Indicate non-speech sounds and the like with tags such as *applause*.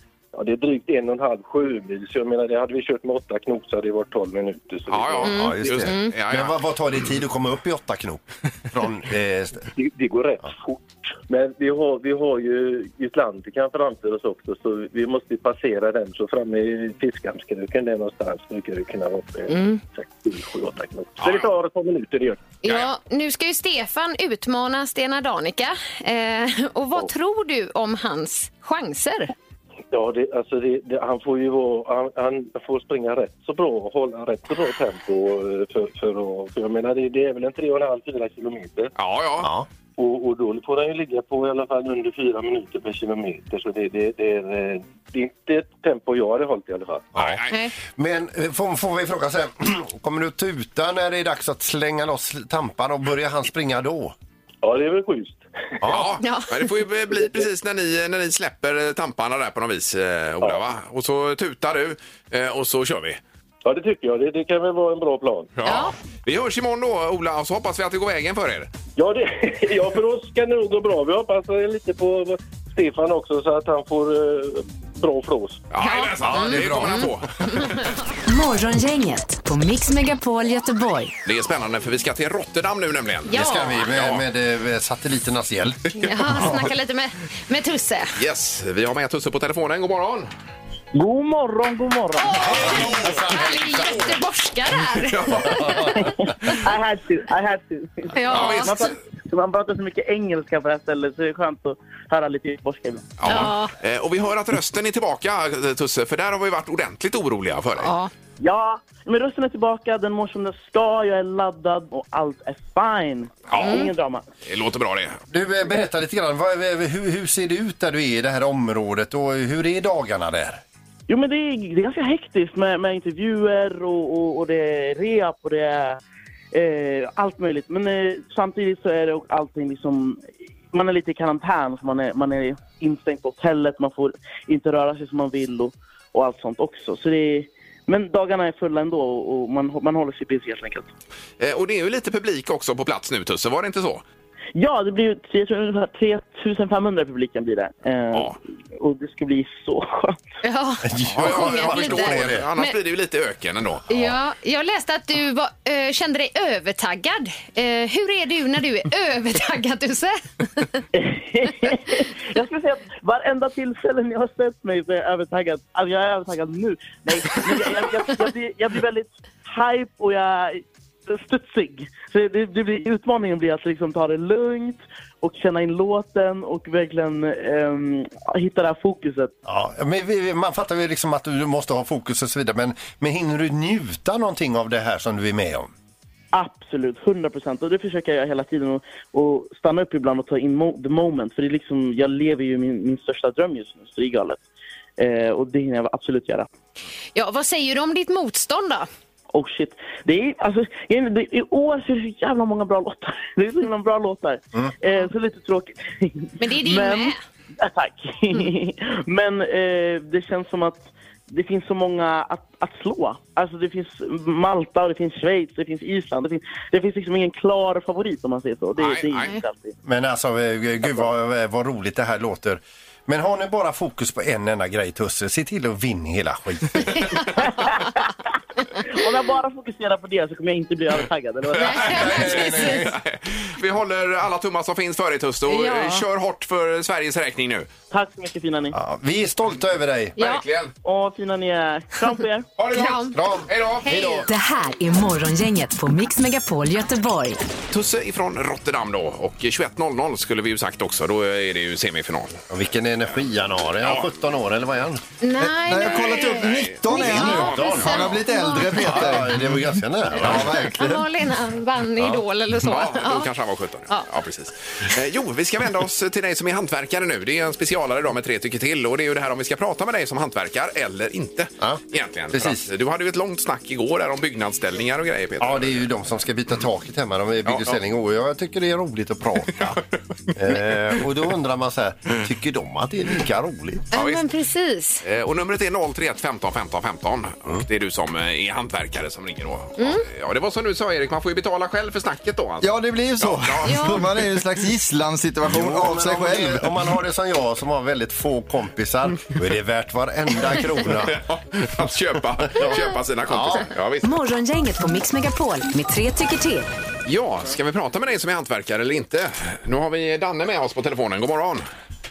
Ja, det är drygt en och en halv sjömil, så jag menar det hade vi kört med åtta knop så hade det varit 12 minuter. Så Ja, det, ja. Ja, just det. Mm. Ja, ja. Men vad, vad tar det i tid att komma upp i åtta knop? Från, eh, st- det, det går rätt fort. Men vi har, vi har ju Jutlantikan framför oss också så vi måste ju passera den. Så framme i Fiskhamnskruken där någonstans brukar det kunna vara uppe i 6, 7, 8 knop. Så Ja, det ja. tar ett par minuter, det gör det. Ja, ja. nu ska ju Stefan utmana Stena Danica. Eh, och vad tror du om hans chanser? Ja, det, alltså det, det, han får ju vara, han, han får springa rätt så bra och hålla rätt så bra tempo. eh, För, för, att- för jag menar, det, det är väl en 3,5-4 kilometer. Ja, ja. ja. Och, och då får han ju ligga på i alla fall under 4 minuter per kilometer. Så det, det, det, är, eh, det är inte ett tempo jag hade hållit i alla fall. Nej, nej. Nej. Men eh, får, får vi fråga sen, *clears throat* kommer du tuta när det är dags att slänga loss tampan och börjar han springa då? Ja, det är väl schysst. Ja, Ja. men det får ju bli precis när ni, när ni släpper eh, tamparna där på något vis, eh, Ola. Va? Och så tutar du eh, och så kör vi. Ja, det tycker jag. Det, det kan väl vara en bra plan. Ja. Vi hörs imorgon då, Ola, och så hoppas vi att det går vägen för er. Ja, det, *laughs* ja för oss ska det nog gå bra. Vi hoppas eh, lite på Stefan också så att han får eh, bra flås. Ja, jajamensan, Mm. det kommer han få. Morgongänget på Mix Megapol Göteborg. Det är spännande för vi ska till Rotterdam nu nämligen. Ja. Det ska vi Ja. med, med, eh, satelliternas hjälp. Ja, snacka lite med, med Tusse. Yes, vi har med Tusse på telefonen. *laughs* God morgon! God morgon, god morgon. Han är ju göteborgska där. I had to, I had to. Ja, Ja, visst. Man pratar så mycket engelska på det här stället så det är skönt att höra lite göteborgska ibland. Ja. Eh, Och vi hör att rösten är tillbaka, eh, Tusse, för där har vi varit ordentligt oroliga för dig. ja. Ja, men rösten är tillbaka, den mår som den ska, jag är laddad och allt är fine. Ja. Mm. Ingen drama. Det låter bra det. Du, eh, berätta lite grann. Vad, eh, hur, hur ser det ut där du är i det här området och hur är dagarna där? Jo men det är, det är ganska hektiskt med, med intervjuer och, och, och det är rep och det är eh, allt möjligt. Men eh, samtidigt så är det också allting liksom, man är lite i karantän, så man är, man är instängd på hotellet, man får inte röra sig som man vill och, och allt sånt också. Så det är, men dagarna är fulla ändå och och man, man håller sig busy helt enkelt. Eh, Och det är ju lite publik också på plats nu, Tusse, var det inte så? Ja, det blir ju tre- ungefär 3500 i publiken blir det. Eh, Ja. Och det ska bli så skönt. ja. Ja, jag ja, sjunger jag lite. förstår det. Annars Men- blir det ju lite öken ändå. Ja, jag läste att du var, eh, kände dig övertaggad. Eh, hur är du när du är övertaggad, Tusse? jag skulle säga att varenda tillfälle ni har sett mig så är jag övertaggad. Alltså jag är övertaggad nu. Nej, men jag, jag, jag, jag, blir, jag blir väldigt hype och jag är studsig. Så det, det blir, utmaningen blir att liksom ta det lugnt och känna in låten och verkligen ehm, hitta det här fokuset. Ja, men vi- vi, man fattar ju liksom att du måste ha fokus och så vidare, men, men hinner du njuta någonting av det här som du är med om? Absolut, 100 procent. Och det försöker jag hela tiden att och stanna upp ibland och ta in mo- the moment. För det är liksom, jag lever ju min, min största dröm just nu, så det är galet. Eh, och det hinner jag absolut göra. Ja, vad säger du om ditt motstånd då? Oh shit. Det är, alltså, grejen är- det, I år så är det så jävla många bra låtar. Det är så himla bra låtar. Eh, så lite tråkigt. Men det är din med. Ja, tack. Men eh, det känns som att det finns så många att, att slå. Alltså det finns Malta, och det finns Schweiz, det finns Island. Det finns, det finns liksom ingen klar favorit om man säger så. Det, Nej, det är nej. inte alltid. Men alltså, eh, gud vad, vad roligt det här låter. Men har ni bara fokus på en enda grej, Tusse, se till att vinna hela skiten. Om jag bara fokuserar på det så kommer jag inte bli övertaggad. Eller vad det är. *laughs* Vi håller alla tummar som finns för dig Tusse Ja. och eh, kör hårt för Sveriges räkning nu. Tack så mycket fina ni. Ja, vi är stolta över dig. Ja. Verkligen. Åh, fina ni är. Kram på er. Ha det Kram. gott! Kram. Hej då! Hej då. Det här är Morgongänget på Mix Megapol Göteborg. Tusse ifrån Rotterdam då och 21.00 skulle vi ju sagt också. Då är det ju semifinal. Och vilken energi han har. Är han 17 år eller vad är han? Nej, Nej, jag har nej. kollat upp 19 är han nu. Ja, precis. Han har blivit äldre Peter. Ja, det var ganska nära. Ja, va? Han verkligen. var väl innan vann Idol eller så. Ja, då Ja. kanske han var 17. Ja, Ja. precis. Eh, jo, vi ska vända oss till dig som är hantverkare nu. Det är en specialare idag med tre tycker till och det är ju det här om vi ska prata med dig som hantverkare eller inte. Ja, Egentligen. precis. För att Du hade ju ett långt snack igår där om byggnadsställningar och grejer Peter. Ja, det är ju de som ska byta taket hemma. De Ja, ja. bygger ställning och jag tycker det är roligt att prata. eh, och då undrar man så här, tycker de att det är lika roligt? Ja, visst. men precis. Eh, Och numret är 031 15 15 15. Mm. Och det är du som eh, är hantverkare som ringer då. Ja, det var som du sa Erik, man får ju betala själv för snacket då. Alltså. Ja, det blir ju så. Ja, ja. Så *laughs* Man är ju i en slags gisslansituation av sig om, själv. om man har det som jag som har väldigt få kompisar, då är det värt varenda krona. Att köpa, köpa sina kompisar. Ja, visst. Morgongänget på Mix Megapol med tre tycker till. ja, ska vi prata med dig som är hantverkare eller inte? Nu har vi Danne med oss på telefonen. God morgon!